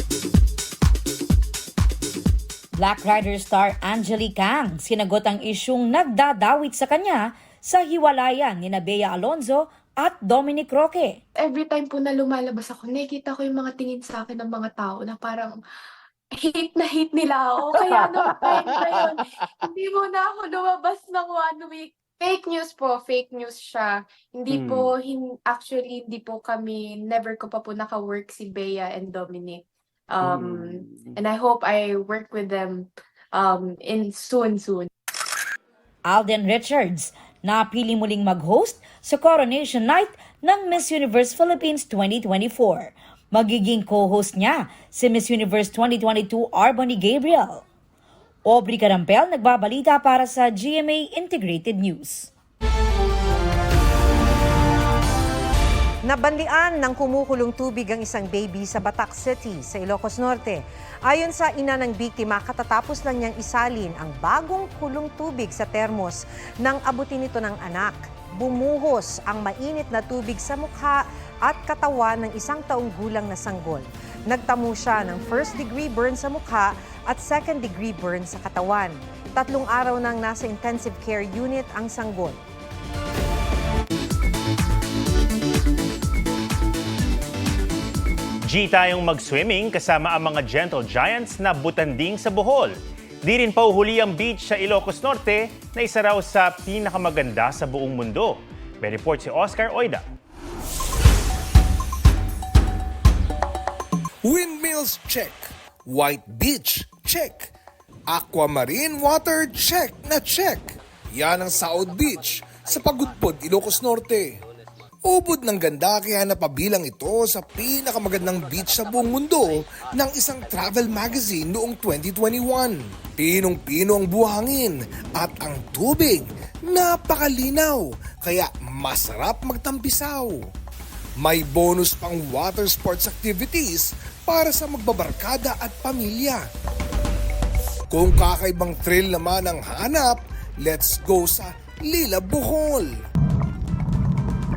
Black Rider star Angelique Kang sinagot ang isyung nagdadawit sa kanya sa hiwalayan ni Bea Alonzo at Dominic Roque. every time po na lumalabas ako, nakikita ko yung mga tingin sa akin ng mga tao na parang hate na hate nila ako. Kaya nung time na yun, hindi mo na ako lumabas ng one week. Fake news po, fake news siya. Hindi po, hin- actually, hindi po kami, never ko pa po naka-work si Bea and Dominic. Um, And I hope I work with them um, in soon, soon. Alden Richards napili muling mag-host sa Coronation Night ng Miss Universe Philippines 2024. Magiging co-host niya si Miss Universe 2022 Arbony Gabriel. Aubrey Carampel nagbabalita para sa GMA Integrated News. Nabanlian ng kumukulong tubig ang isang baby sa Batac City sa Ilocos Norte. Ayon sa ina ng biktima, katatapos lang niyang isalin ang bagong kulong tubig sa termos nang abutin ito ng anak. Bumuhos ang mainit na tubig sa mukha at katawan ng isang taong gulang na sanggol. Nagtamo siya ng first degree burn sa mukha at second degree burn sa katawan. Tatlong araw nang nasa intensive care unit ang sanggol. G tayong mag-swimming kasama ang mga gentle giants na butanding sa Bohol. Di rin pauhuli ang beach sa Ilocos Norte na isa raw sa pinakamaganda sa buong mundo. May report si Oscar Oida. Windmills check. White Beach check. Aquamarine Water check na check. Yan ang South Beach sa Pagudpod, Ilocos Norte. Ubod ng ganda kaya napabilang ito sa pinakamagandang beach sa buong mundo ng isang travel magazine noong 2021. Pinong-pino ang buhangin at ang tubig napakalinaw kaya masarap magtampisaw. May bonus pang water sports activities para sa magbabarkada at pamilya. Kung kakaibang thrill naman ang hanap, let's go sa Lila Bohol.